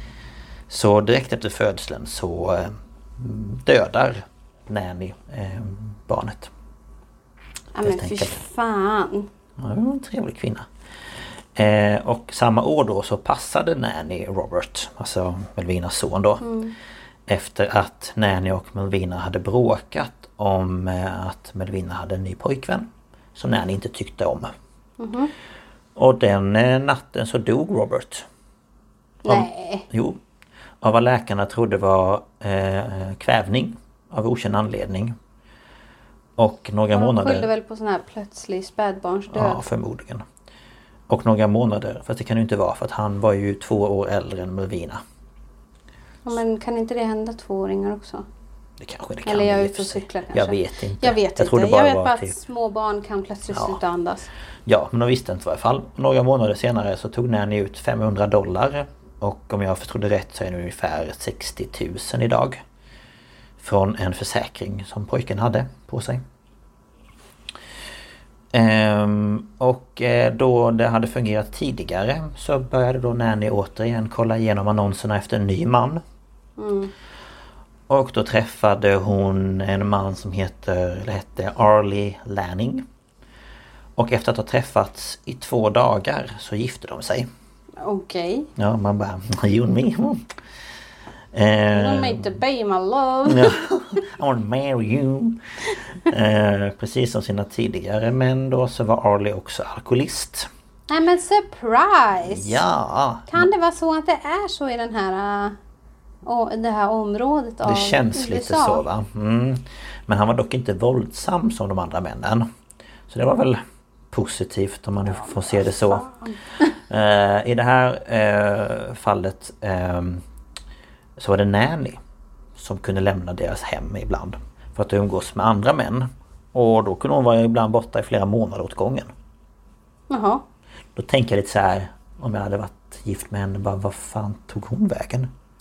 Så direkt efter födseln så eh, dödar Nanny eh, barnet. Ja, men Helt fy enkelt. fan. Ja, det var en trevlig kvinna. Eh, och samma år då så passade Nanny Robert, alltså Melvinas son då. Efter att Nanny och Melvina hade bråkat om eh, att Melvina hade en ny pojkvän. Som Nanny inte tyckte om. Och den eh, natten så dog Robert. Om- Nej. Jo. Av vad läkarna trodde var eh, kvävning av okänd anledning. Och några De månader... skyllde väl på sån här plötslig spädbarnsdöd. Ja, förmodligen. Och några månader, fast det kan det ju inte vara för att han var ju två år äldre än Melvina. Ja, men kan inte det hända tvååringar också? Det kanske det kan Eller jag i är och för ute och sig. cyklar kanske. Jag vet inte. Jag vet tror inte. det bara jag vet var bara att typ- små barn kan plötsligt Ja. sluta andas. Ja, men de visste inte i varje fall. Några månader senare så tog Nanny ut 500 dollar. Och om jag förstod det rätt så är det ungefär 60 000 idag. Från en försäkring som pojken hade på sig. Ehm, och eh, då det hade fungerat tidigare så började då Nanny återigen kolla igenom annonserna efter en ny man. Och då träffade hon en man som heter, eller hette Arlie Lanning. Och efter att ha träffats i två dagar så gifte de sig. Okej. Ja, man bara you and me. Mm. Eh, Don't make the baby my love. ja. I want to marry you. Eh, precis som sina tidigare män då så var Arlie också alkoholist. Nej men surprise! Ja! Kan det vara så att det är så i den här, äh, å- det här området av Det känns USA? lite så va. Mm. Men han var dock inte våldsam som de andra männen. Så det var väl positivt om man nu får se det så. Eh, I det här eh, fallet ehm, så var det Nanny som kunde lämna deras hem ibland. För att umgås med andra män. Och då kunde hon vara ibland borta i flera månader åt gången. Jaha. Då tänker jag lite så här Om jag hade varit gift med henne, bara, vad fan tog hon vägen?